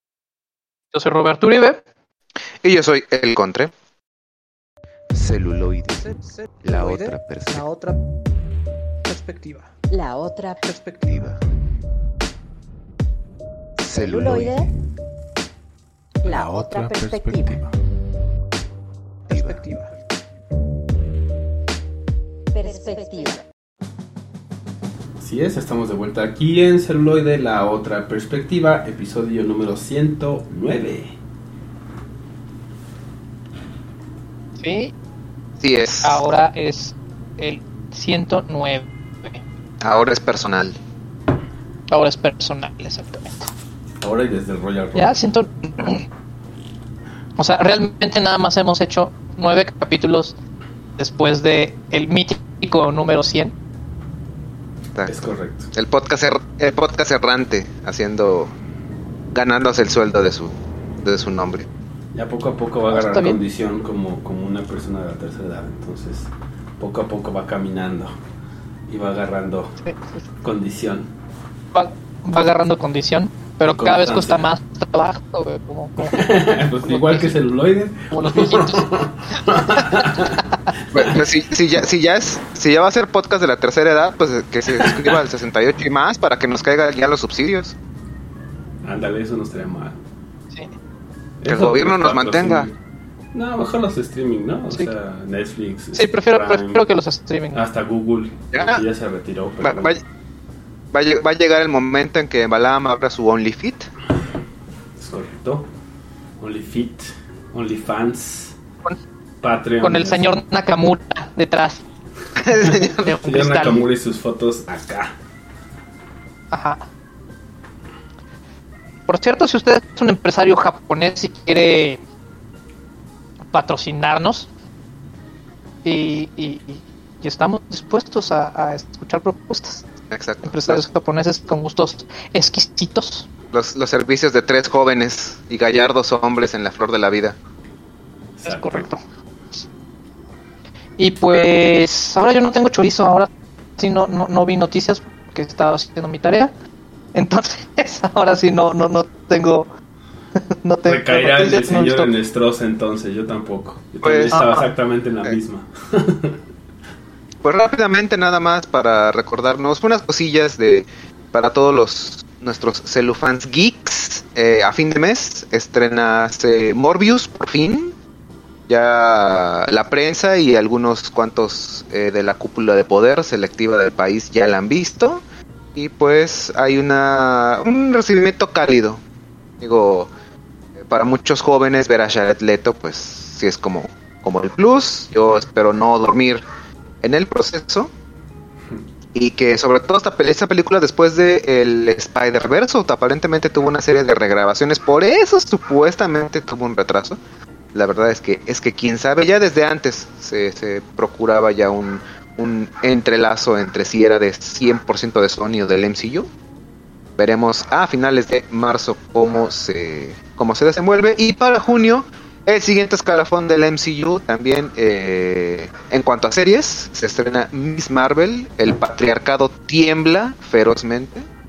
Yo soy Roberto Uribe. Y yo soy El Contre. Celuloide. La otra perspectiva. La otra perspectiva. La otra Perspectiva. Celuloide. celuloide. La otra perspectiva. Perspectiva. Perspectiva. Así es, estamos de vuelta aquí en Celuloide, la otra perspectiva, episodio número 109. Sí, Sí es. ahora es el 109. Ahora es personal. Ahora es personal, exactamente. Ahora y desde el Royal Ya, Rumble. 100. O sea, realmente nada más hemos hecho nueve capítulos después de el mítico número 100. Está- Es correcto. El podcast, er- el podcast errante, haciendo, ganándose el sueldo de su, de su nombre. Ya poco a poco va a agarrar bien. condición como, como una persona de la tercera edad. Entonces, poco a poco va caminando y va agarrando condición. Va, va agarrando condición, pero cada vez cuesta más trabajo, güey, como, como, pues igual que celuloide. como los. Bueno, pues si, si ya, si, ya es, si ya va a ser podcast de la tercera edad, pues que se suscriba al 68 y más para que nos caigan ya los subsidios. Ándale, eso no estaría mal. Sí. Que el gobierno nos mantenga. No, mejor los streaming, ¿no? O Sí. sea, Netflix. Sí, prefiero, Prime, prefiero que los streaming. Hasta Google. Ya. se retiró. pero Va, bueno. Va- a lleg- va a llegar el momento en que Balam abra su OnlyFit. Es correcto. OnlyFit, OnlyFans, Con- Patreon. Con el señor Nakamura detrás. de un Señor. Nakamura y sus fotos acá. Ajá. Por cierto, si usted es un empresario japonés y quiere patrocinarnos y, y- y estamos dispuestos a, a escuchar propuestas. Exacto. Empresarios japoneses con gustos exquisitos. Los, los servicios de tres jóvenes y gallardos hombres en la flor de la vida. Es correcto. Y pues ahora yo no tengo chorizo, ahora sí no, no, no vi noticias porque estaba haciendo mi tarea. Entonces ahora sí no, no, no tengo... No Recaerá en el señor Nestroza entonces, yo tampoco. Yo Pues- también estaba Ajá. exactamente en la Ok. misma. Pues rápidamente nada más para recordarnos unas cosillas de para todos los nuestros celufans geeks. Eh, a fin de mes estrenase Morbius por fin. Ya la prensa y algunos cuantos eh, de la cúpula de poder selectiva del país ya la han visto. Y pues hay una un recibimiento cálido. Digo, eh, para muchos jóvenes ver a Jared Leto pues sí es como, como el plus. Yo espero no dormir en el proceso y que sobre todo esta, pel- esta película después de el Spider-Verse aparentemente tuvo una serie de regrabaciones, por eso supuestamente tuvo un retraso. La verdad es que es que quién sabe, ya desde antes se, se procuraba ya un, un entrelazo entre si era de 100% de Sony o del MCU. Veremos a finales de marzo cómo se cómo se desenvuelve y para junio el siguiente escalafón del MCU también eh, en cuanto a series se estrena Miss Marvel, el patriarcado tiembla ferozmente